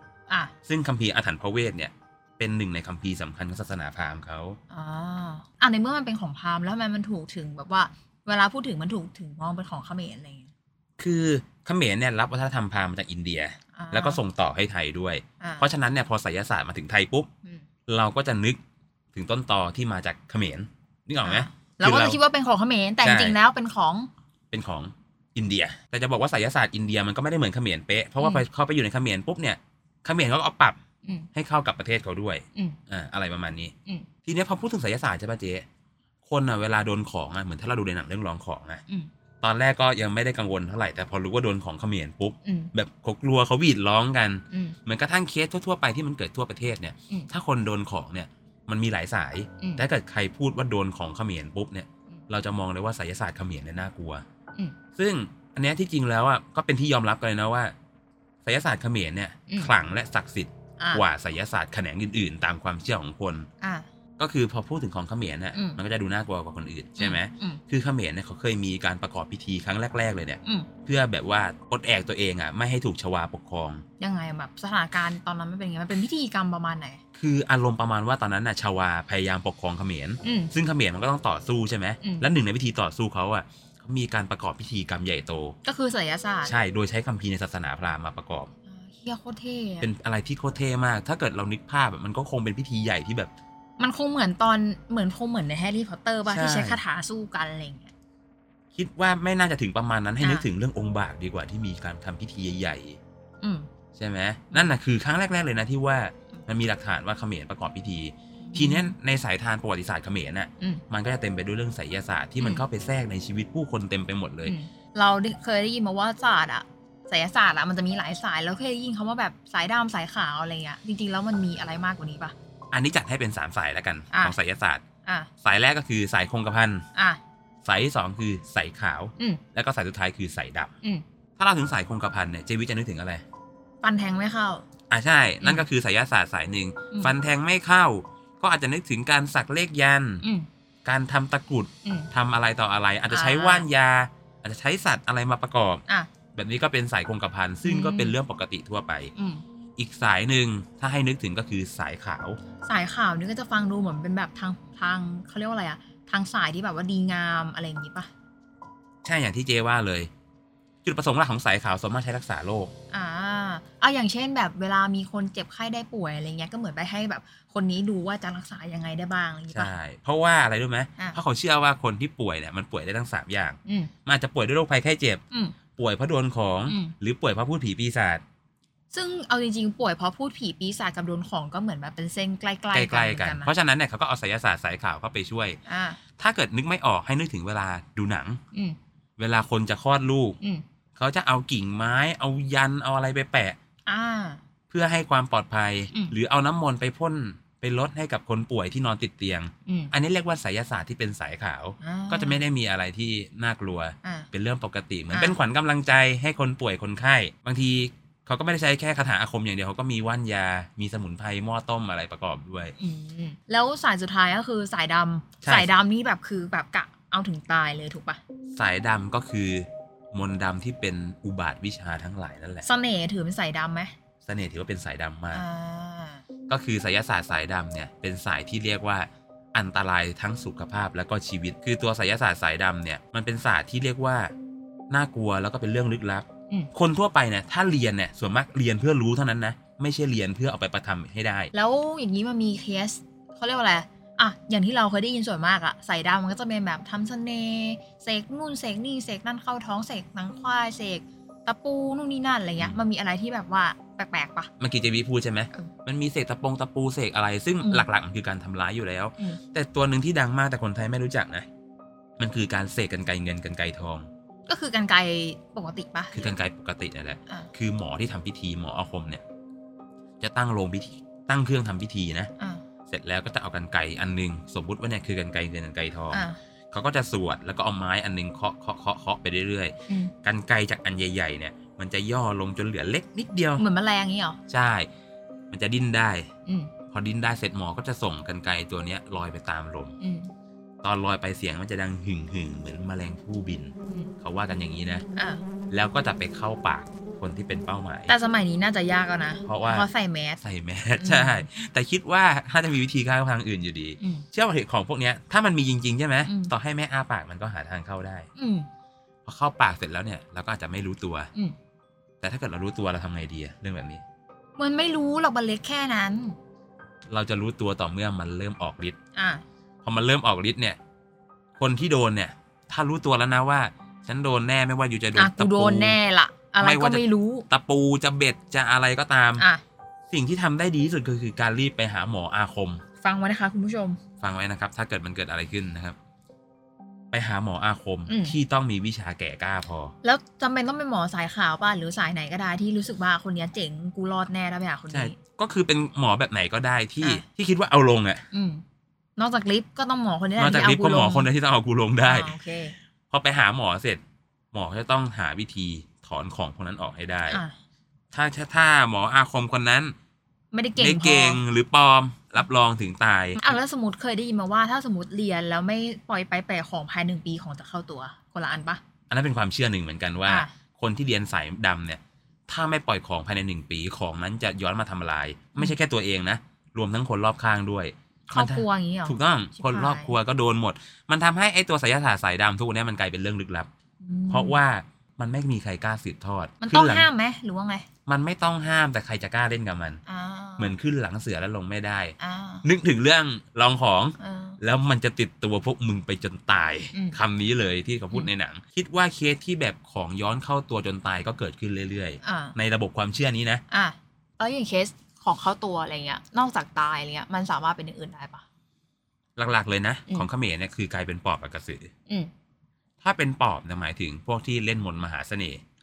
อ่ะ ซึ่งคัมภีร์อาถรรพ์พระเวทเนี่ยเป็นหนึ่งในคัมภีร์สำคัญของศาสนาพราหมณ์เขา อ่าอ่ะในเมื่อมันเป็นของพราหมณ์แล้วทำไมมันถูกถึงแบบว่า เวลาพูดถึงมันถูกถึงมองเป็นของเขมรอะไรอย่างเงี้ย คือเขมรเนี่ยรับวัฒนธรรมพราหมณ์มาจากอินเดีย อ่า แล้วก็ส่งต่อให้ไทยด้วย อ่ เพราะฉะนั้นเนี่ยพอไสยศาสตร์มาถึงไทยปุ๊บ อืม เราก็จะนึกถึงต้นตอที่มาจากเขมรนึกออกไหม เราก็ คืจะอเรา คิดว่าเป็นของเขมรแต่ ใช่ จริงๆแล้วเป็นของ เป็นของอินเดีย แต่จะบอกว่าไสยศาสตร์อินเดียมันก็ไม่ได้เหมือนเขมรเป๊ะเพราะว่า อืม พอเข้าไปอยู่ในเขมรปุ๊บเนี่ยเขมรเขาก็เอาปรับ อืม ให้เข้ากับประเทศเขาด้วย อืม อ่าอะไรประมาณนี้ อืม ทีเนี้ยพอพูดถึงไสยศาสตร์ใช่ป่ะเจ๊คนอ่ะเวลาโดนของอ่ะเหมือนถ้าเราดูในหนังเรื่องรองของอ่ะ อืม ตอนแรกก็ยังไม่ได้กังวลเท่าไหร่แต่พอรู้ว่าโดนของเขมรปุ๊บ อืม แบบเขากลัวเขาหวีดร้องกัน อืม เหมือนกระทั่งเคสทั่วๆไปที่มันเกิดทั่วประเทศเนี่ย อืม ถ้าคนโดนของเนี่ยมันมีหลายสาย อืม แต่ถ้าเกิดใครพูดว่าโดนของเขมรปุ๊บเนี่ย อืม เราจะมองเลยว่าไสยศาสตร์เขมรเนี่ยน่ากลัว อืม ซึ่งอันเนี้ยที่จริงแล้วอ่ะก็เป็นที่ยอมรับกันเลยนะว่าไสยศาสตร์เขมรเนี่ย อืม ขลังและศักดิ์สิทธิ์ อ่ะ กว่าไสยศาสตร์แขนงอื่น ๆ ตามความเชื่อของคน อ่ะ ก็คือพอพูดถึงของเขมรเนี่ย อืม มันก็จะดูน่ากลัวกว่าคนอื่นใช่ไหม อืม คือเขมรเนี่ยเขาเคยมีการประกอบพิธีครั้งแรก ๆ เลยเนี่ย อืม เพื่อแบบว่าปลดแอกตัวเองอ่ะไม่ให้ถูกชวาปกครอง ยังไงแบบสถานการณ์ตอนนั้นมันเป็นยังไงมันเป็นพิธีกรรมประมาณไหน คืออารมณ์ประมาณว่าตอนนั้นน่ะชวาพยายามปกครองเขมร อืม ซึ่งเขมรมันก็ต้องต่อสู้ใช่ไหม อืม และหนึ่งในวิธีต่อสู้เขาอ่ะ มีการประกอบพิธีกรรมใหญ่โต ก็คือไสยศาสตร์ ใช่ โดยใช้คัมภีร์ในศาสนาพราหมณ์มาประกอบ อ่าเฮียโคตรเท่อะ เป็นอะไรที่โคตรเท่มาก ถ้าเกิดเรานึกภาพอะมันก็คงเป็นพิธีใหญ่ที่แบบ มันคงเหมือนตอนเหมือนคงเหมือนในแฮร์รี่พอตเตอร์ป่ะ ใช่ ที่ใช้คาถาสู้กันอะไรอย่างเงี้ย คิดว่าไม่น่าจะถึงประมาณนั้นให้ อ่ะ นึกถึงเรื่ององค์บากดีกว่าที่มีการทำพิธีใหญ่ อืม ๆ ใช่ไหมนั่นนะคือครั้งแรก ๆเลยนะที่ว่ามันมีหลักฐานว่าเขมรประกอบพิธี ทีเนี้ยในสายทานประวัติศาสตร์เขมรน่ะ อืม มันก็จะเต็มไปด้วยเรื่องไสยศาสตร์ที่มันเข้าไปแทรกในชีวิตผู้คนเต็มไปหมดเลย อืมเราได้เคยได้ยินมาว่าศาสตร์อะไสยศาสตร์อะมันจะมีหลายสายแล้วเคยได้ยินคำว่าแบบสายดำสายขาวอะไรเงี้ยจริงๆแล้วมันมีอะไรมากกว่านี้ปะ อันนี้จัดให้เป็นสามสายแล้วกัน อ่ะ ของไสยศาสตร์ อ่ะ สายแรกก็คือสายคงกระพัน อ่ะ สายที่สองคือสายขาว อืม แล้วก็สายสุดท้ายคือสายด อืม ำถ้าเราถึงสายคงกระพันเนี่ยเจวิจะนึกถึงอะไร ฟันแทงไม่เข้า อ่าใช่ นั่นก็คือไสายศาสตร์สายหนึ่ง อืม ฟันแทงไม่เข้า ก็อาจจะนึกถึงการสักเลขยันต์ อืม การทำตะกรุด อืม ทำอะไรต่ออะไร อาจจะใช้ อ่า ว่านยา อาจจะใช้สัตว์อะไรมาประกอบ อ่ะ แบบนี้ก็เป็นสายคงกระพันซึ่งก็ อืม เป็นเรื่องปกติทั่วไป อืม อีกสายหนึ่งถ้าให้นึกถึงก็คือสายขาว สายขาวนี่ก็จะฟังดูเหมือนเป็นแบบทางทางเขาเรียกว่าอะไรอะทางสายที่แบบว่าดีงามอะไรอย่างงี้ปะ ใช่อย่างที่เจว่าเลย จุดประสงค์หลักของสายขาวสามารถใช้รักษาโรค อ่าเอาอย่างเช่นแบบเวลามีคนเจ็บไข้ได้ป่วยอะไรเงี้ยก็เหมือนไปให้แบบคนนี้ดูว่าจะรักษายังไงได้บ้างอะไรอย่างงี้ปะ ใช่ เพราะว่าอะไรรู้ไหม อ่ะ เพราะเขาเชื่อว่าคนที่ป่วยเนี่ยมันป่วยได้ทั้งสามอย่าง อืม มันอาจจะป่วยด้วยโรคภัยไข้เจ็บ อืม ป่วยเพราะโดนของ อืม หรือป่วยเพราะพูดผีปีศาจ ซึ่งเอาจริงๆ ป่วยเพราะพูดผีปีศาจกับโดนของก็เหมือนแบบเป็นเส้นใกล้ๆ ใก กั ล้ๆกัน เหมือ เพราะฉะนั้นเนี่ยเขาก็เอาไสยศาสตร์สายขาวเข้าไปช่วย อ่า ถ้าเกิดนึกไม่ออกให้นึกถึงเวลาดูหนัง อืม เวลาคนจะคลอดลูก อืม เขาจะเอากิ่งไม้ เอายัน เอาอะไรไปแปะ อ่า เพื่อให้ความปลอดภัย อืม หรือเอาน้ำมนต์ไปพ่นไปลดให้กับคนป่วยที่นอนติดเตียง อืม อันนี้เรียกว่าไสยศาสตร์ที่เป็นสายขาว อ่า ก็จะไม่ได้มีอะไรที่น่ากลัว อ่า เป็นเรื่องปกติเหมือน อ่ะ เป็นขวัญกำลังใจให้คนป่วยคนไข้ บางทีเขาก็ไม่ได้ใช้แค่คาถาอาคมอย่างเดียวเขาก็มีว่านยา มีสมุนไพรหม้อต้มอะไรประกอบด้วย อืมแล้วสายสุดท้ายก็คือสายดำ ใช่ สายดำนี่แบบคือแบบกะเอาถึงตายเลยถูกปะ สายดำก็คือ มนต์ดำที่เป็นอุบาทวิชาทั้งหลายนั่นแหละ เสน่ห์ถือเป็นสายดำไหม เสน่ห์ถือว่าเป็นสายดำมาก อ่า ก็คือไสยศาสตร์สายดำเนี่ยเป็นสายที่เรียกว่าอันตรายทั้งสุขภาพและก็ชีวิต คือตัวไสยศาสตร์สายดำเนี่ยมันเป็นศาสตร์ที่เรียกว่าน่ากลัวแล้วก็เป็นเรื่องลึกลับ อืม คนทั่วไปเนี่ยถ้าเรียนเนี่ยส่วนมากเรียนเพื่อรู้เท่านั้นนะไม่ใช่เรียนเพื่อเอาไปประทำให้ได้ แล้วอย่างนี้มันมีเคสเขาเรียกว่าอะไรอ่ะอย่างที่เราเคยได้ยินส่วนมากอะสายดำมันก็จะเป็นแบบทำเสน่ห์เสกนู่นเสกนี่เสกนั่นเข้าท้องเสกหนังควายเสกตะปูนู่นนี่นั่นอะไรเงี้ยมันมีอะไรที่แบบว่าแปลกๆปะ เมื่อกี้เจวีพูดใช่ไหม เออ มันมีเสกตะปงตะปูเสกอะไร ซึ่ง อืม หลักๆ มันคือการทำร้ายอยู่แล้ว อืม แต่ตัวหนึ่งที่ดังมากแต่คนไทยไม่รู้จักนะ มันคือการเสกกันไกรเงินกันไกรทอง ก็คือกันไกรปกติปะ คือกันไกรปกตินั่นแหละ อ่า คือหมอที่ทำพิธีหมออาคมเนี่ย จะตั้งโรงพิธี ตั้งเครื่องทำพิธีนะ อ่า เสร็จแล้วก็จะเอากันไกรอันหนึง สมมุติว่าเนี่ยคือกันไกรเงินกันไกรทอง อ่า เขาก็จะสวดแล้วก็เอาไม้อันหนึงเคาะเคาะเคาะเคาะไปเรื่อย อืม ๆ กันไกรจากอันใหญ่ๆเนี่ย มันจะย่อลงจนเหลือเล็กนิดเดียว เหมือนแมลงอย่างงี้เหรอ ใช่ มันจะดิ้นได้ อืม พอดิ้นได้เสร็จหมอก็จะส่งกันไกลตัวเนี้ยลอยไปตามลม อืม ตอนลอยไปเสียงมันจะดังหึ่งหึ่งๆเหมือนแมลงผู้บิน อืม เขาว่ากันอย่างนี้นะ อ่า แล้วก็จะไปเข้าปากคนที่เป็นเป้าหมาย แต่สมัยนี้น่าจะยากแล้วนะ เพราะว่า เขาใส่แมส ใส่แมส อืม ใช่แต่คิดว่าถ้าจะมีวิธีการทางอื่นอยู่ดี อืม เชื่อว่าเหตุของพวกเนี้ยถ้ามันมีจริงๆใช่ไหม อืม ต่อให้แม่อ้าปากมันก็หาทางเข้าได้ อืม พอเข้าปากเสร็จแล้วเนี่ยเราก็อาจจะไม่รู้ตัว อืม แต่ถ้าเกิดเรารู้ตัวเราทำไงดีอะเรื่องแบบนี้ มันไม่รู้หรอกมันเล็กแค่นั้น เราจะรู้ตัวต่อเมื่อมันเริ่มออกฤทธิ์ อ่า พอมันเริ่มออกฤทธิ์เนี่ย คนที่โดนเนี่ย ถ้ารู้ตัวแล้วนะว่า ฉันโดนแน่ไม่ว่าอยู่จะโด อ่ะ น กูโดนแน่ละอะไรก็ไม่รู้ ตะปูจะเบ็ดจะอะไรก็ตาม อ่ะ สิ่งที่ทำได้ดีที่สุดก็คือการรีบไปหาหมออาคม ฟังไว้นะคะคุณผู้ชม ฟังไว้นะครับ ถ้าเกิดมันเกิดอะไรขึ้นนะครับ ไปหาหมออาคม อืม ที่ต้องมีวิชาแก่กล้าพอ แล้วจำเป็นต้องเป็นหมอสายขาวป่ะหรือสายไหนก็ได้ที่รู้สึกว่าคนเนี้ยเจ๋งกูรอดแน่แล้วไปหาคน ใช่ นี้ ก็คือเป็นหมอแบบไหนก็ได้ที่ อ่ะ ที่คิดว่าเอาลงอะ อืมนอกจากลิฟต์ก็ต้องหมอคนนี้แห น ละ อกจาก ที่เ นี้ก็หมอ ลง คนใดที่ต้องเอากูลงได้ อ่าโอเค พอไปหาหมอเสร็จ หมอก็จะต้องหาวิธีถอนของพวกนั้นออกให้ได้ อ่ะ ถ้าถ้าถ้าหมออาคมคนนั้น ไม่ได้เก่ง ไม่ พ เก่ง อ หรือปลอมรับรองถึงตาย อ่ะแล้วสมมติเคยได้ยินมาว่าถ้าสมมติเรียนแล้วไม่ปล่อยไปแปะของภายหนึ่งปีของจะเข้าตัวคนละอันปะ อันนั้นเป็นความเชื่อหนึ่งเหมือนกันว่า อ่ะ คนที่เรียนสายดำเนี่ย ถ้าไม่ปล่อยของภายในหนึ่งปีของนั้นจะย้อนมาทำลาย ไม่ใช่แค่ตัวเองนะ รวมทั้งคนรอบข้างด้วย ครอบครัวอย่างนี้เหรอ ถูกต้อง ชิบหาย คนรอบครัวก็โดนหมด มันทำให้ไอ้ตัวไสายศาสตร์สายดำทุกวันนี้มันกลายเป็นเรื่องลึกลับ เพราะว่ามันไม่มีใครกล้าสืบทอด มันต้อง ขึ้ลั ห้ามไหมหรือว่าไง มันไม่ต้องห้ามแต่ใครจะกล้าเล่นกับมัน อ่า เหมือนขึ้นหลังเสือแล้วลงไม่ได้ อ่า นึกถึงเรื่องลองของ เออ แล้วมันจะติดตัวพวกมึงไปจนตาย อืม คำนี้เลยที่เขาพูดในหนัง คิดว่าเคสที่แบบของย้อนเข้าตัวจนตายก็เกิดขึ้นเรื่อย อ่า ๆ ในระบบความเชื่อนี้นะ อ่ะแล้วอย่างเคสของเข้าตัวอะไรเงี้ย นอกจากตายอะไรเงี้ย มันสามารถเป็นอย่างอื่นได้ปะ หลักๆเลยนะ อืม ของเขมรเนี่ยคือกลายเป็นปอบกับกระสือ อืม ถ้าเป็นปอบเนี่ยหมายถึงพวกที่เล่นมนต์มหาเสน่ห์